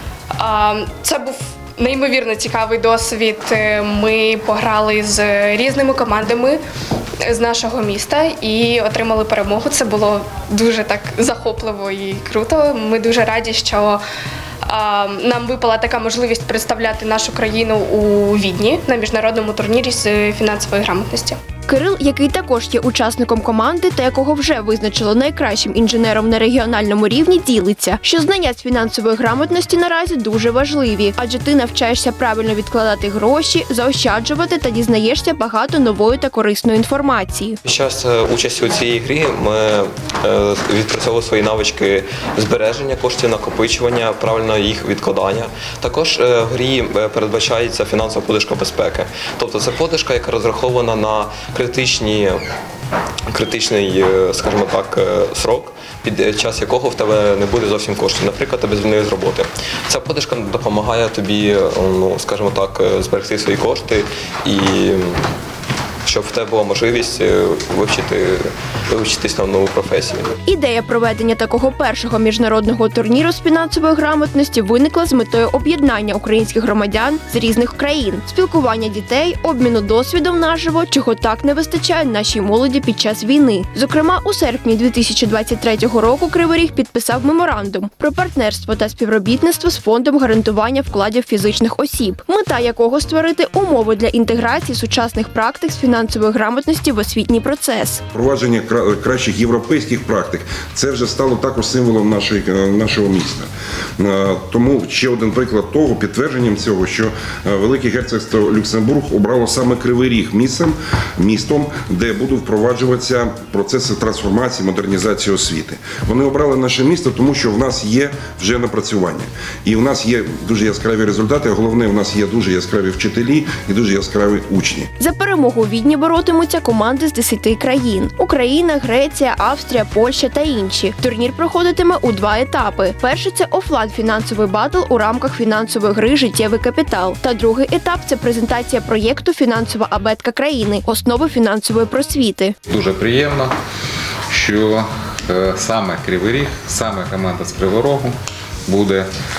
Це був неймовірно цікавий досвід. Е, Ми пограли з різними командами з нашого міста і отримали перемогу. Це було дуже так захопливо і круто. Ми дуже раді, що нам випала така можливість представляти нашу країну у Відні на міжнародному турнірі з фінансової грамотності. Кирил, який також є учасником команди та якого вже визначило найкращим інженером на регіональному рівні, ділиться, що знання з фінансової грамотності наразі дуже важливі, адже ти навчаєшся правильно відкладати гроші, заощаджувати та дізнаєшся багато нової та корисної інформації. Під час е, участі у цій грі ми е, відпрацьовували свої навички збереження коштів, накопичування, правильного їх відкладання. Також е, в грі передбачається фінансова подушка безпеки. Тобто це подушка, яка розрахована на критичні. Критичний, е, скажімо так, е, срок, під час якого в тебе не буде зовсім коштів. Наприклад, тебе звільнили з роботи. Ця подушка допомагає тобі, е, ну скажімо так, зберегти свої кошти і щоб в тебе була можливість е, вивчити, вивчитись на нову професію. Ідея проведення такого першого міжнародного турніру з фінансової грамотності виникла з метою об'єднання українських громадян з різних країн, спілкування дітей, обміну досвідом наживо, чого так не вистачає нашій молоді під час війни. Зокрема, у серпні 2023 року Кривий Ріг підписав меморандум про партнерство та співробітництво з фондом гарантування вкладів фізичних осіб, мета якого створити умови для інтеграції сучасних практик з фінансової грамотності в освітній процес. Впровадження кра- кращих європейських практик це вже стало також символом нашої, е, нашого міста. Е, Тому ще один приклад того, підтвердженням цього, що е, Велике Герцогство Люксембург обрало саме Кривий Ріг місцем, містом, де будуть впроваджуватися процеси трансформації, модернізації освіти. Вони обрали наше місто, тому що в нас є вже напрацювання. І в нас є дуже яскраві результати. а Головне, в нас є дуже яскраві вчителі і дуже яскраві учні. За перемогу у Відні боротимуться команди з 10 країн: Україна, Греція, Австрія, Польща та інші. Турнір проходитиме у два етапи. Перший це офлайн фінансовий батл у рамках фінансової гри Життєвий капітал. Та другий етап це презентація проєкту Фінансова абетка країни, основи фінансової просвіти. Дуже приємно, що е, саме Кривий Ріг, саме команда з Кривого Рогу буде